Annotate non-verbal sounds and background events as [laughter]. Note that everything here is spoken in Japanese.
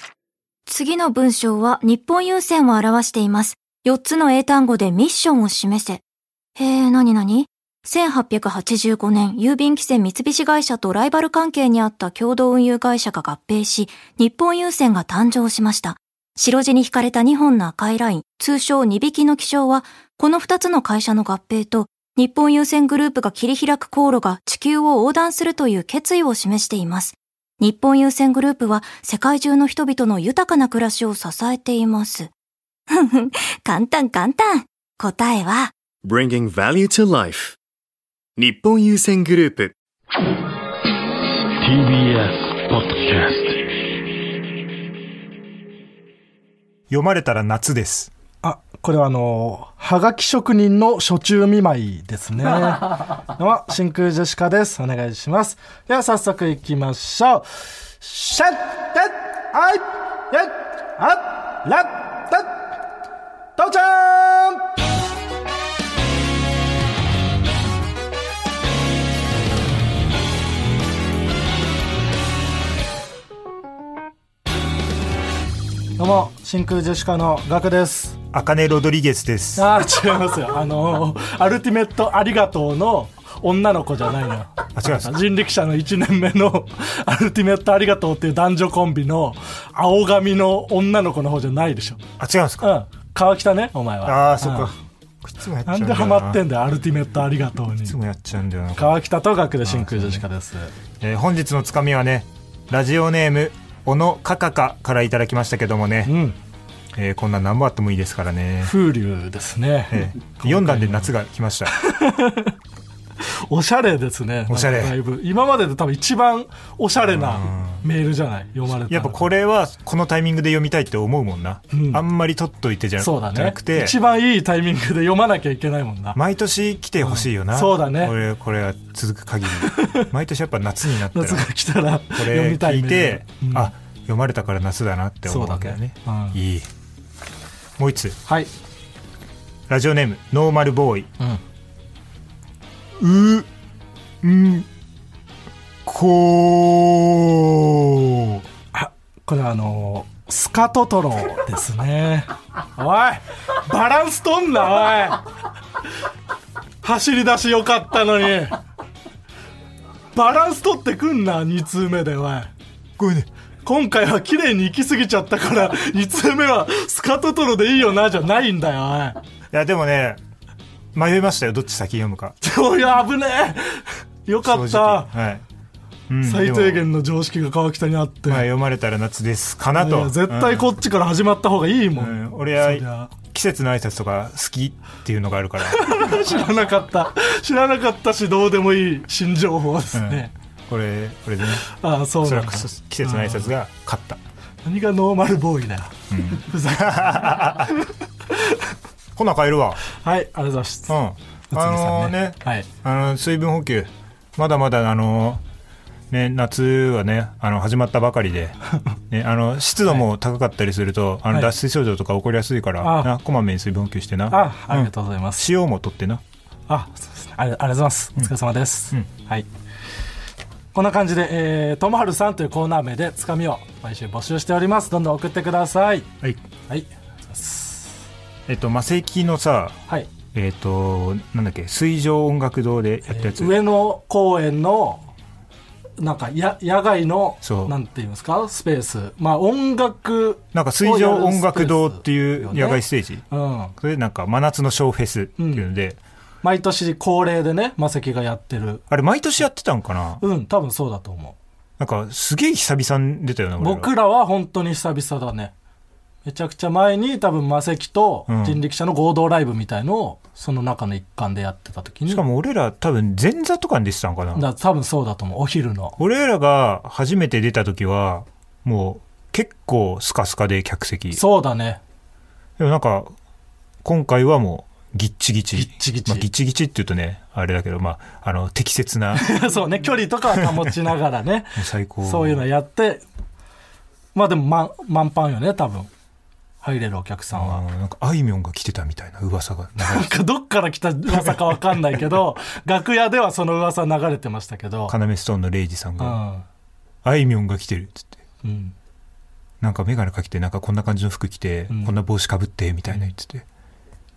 次の文章は日本郵船を表しています。4つの英単語でミッションを示せ。へえ、なになに ?1885 年、郵便規制三菱会社とライバル関係にあった共同運輸会社が合併し、日本郵船が誕生しました。白地に引かれた2本の赤いライン、通称2匹の気象は、この2つの会社の合併と、日本郵船グループが切り開く航路が地球を横断するという決意を示しています。日本郵船グループは世界中の人々の豊かな暮らしを支えています。ふんふん、簡単簡単。答えは、Bringing Value to Life 日本郵船グループ TBS ポッドキャス読まれたら夏です。あ、これはあの、はがき職人の初中見舞いですね。どうも、真空ジェシカです。お願いします。では早速行きましょう。シャッ、テッ、アイ、ヤッ、アッ、ラッ、タッ、父ちゃんどうも、真空ジェシカのガクです。アカネ・ロドリゲスです。あー違いますよ。あのーアルティメットありがとうの女の子じゃないのすか人力車の1年目の [laughs] アルティメットありがとうっていう男女コンビの青髪の女の子の方じゃないでしょ。あ、違うんですか？うん。川北ね、お前は。ああ、そっかうん。なうんでハマってんんだよ、アルティメットありがとうにいつ。もやっちゃうんだよな。川北と学で真空ジェシカです。えー本日のつかみはね、ラジオネーム、小野かかかからいただきましたけどもね、うん。えーこんな何もあってもいいですからね。風流ですね。えー読んだんで夏が来ました。[laughs] おしゃれですね。おしゃれ。だいぶ。今までで多分一番おしゃれなメールじゃない？読まれたのやっぱこれはこのタイミングで読みたいって思うもんな。うん。あんまり取っといてじゃそうだね。じゃなく。て、一番いいタイミングで読まなきゃいけないもんな。毎年来てほしいよな、うん。そうだね。これこれは続く限り。[laughs] 毎年やっぱ夏になったら。夏が来たらこ読れみたい聞いて、うん。あ読まれたから夏だなって思うわけだね。だね。うん。いい。もう一つ。はい。ラジオネームノーマルボーイ。うん。うんこうあ、これあのースカトトロですね。おいバランスとんな、おい走り出しよかったのに。バランス取ってくんな、2通目で、おい。ごめんね今回は綺麗に行き過ぎちゃったから、2通目はスカトトロでいいよな、じゃないんだよ、おいいやでもね迷いましたよどっち先読むか [laughs] おい。いや、危ねえ。よかった。はい、うん最低限の常識が川北にあって。まあ、読まれたら夏ですかないとや絶対こっちから始まった方がいいもん。うん俺そりゃは季節の挨拶とか好きっていうのがあるから、[laughs] 知らなかった。知らなかったし、どうでもいい新情報ですね。これこれでねああ、そうなん季節の挨拶が勝った、何がノーマルボーイだよ。[laughs] ふざけほな帰るわはい、ありがとうございます。うんあのねはい。あの水分補給まだまだあのね夏はねあの始まったばかりで、[laughs] ね、あの湿度も高かったりすると、あのはい脱水症状とか起こりやすいから、あなこまめに水分補給してなあ、ありがうとうございます。ん塩も取ってなあ、そうですね。ありありがとうございます。お疲れ様です。うんはい。こんな感じで、えー、ともはるさんというコーナー名でつかみを毎週募集しております。どんどん送ってください。はいはい。えっと魔石のさはい。えっとなんだっけ水上音楽堂でやったやつ、上野公園のなんかや野外のそう。なんていうんですか？スペース。まあ音楽なんか水上音楽堂っていう野外ステージ、うんそれでなんか真夏のショーフェスっていうので、毎年恒例でね魔石がやってる。あれ毎年やってたんかな？うん多分そうだと思なんかすげえ久々に出たよな僕らは本当に久々だねめちゃくちゃ前に多分魔石とうん。人力車の合同ライブみたいのをその中の一環でやってた時に。しかも俺ら多分前座とかに出てたんかな。だ多分そうだと思う。お昼の。俺らが初めて出た時はもう結構スカスカで客席。そうだね。でもなんか今回はもうギッチギチ。ギッチギチ。まあ、ギッチギチって言うとねあれだけどまああの適切な。も [laughs] そうね距離とかは保ちながらね。[laughs] う最高。そういうのやって、まあでも満満帆よね、多分。入れるお客さんは。なんかあいみょんが来てたみたいな噂が [laughs] なんかどっから来た噂かわかんないけど、[laughs] 楽屋ではその噂流れてましたけど、カナメストーンのレイジさんが、うん。あいみょんが来てるっつってうんなんか眼鏡かけてなんかこんな感じの服着て、うんこんな帽子かぶってみたいな言ってて、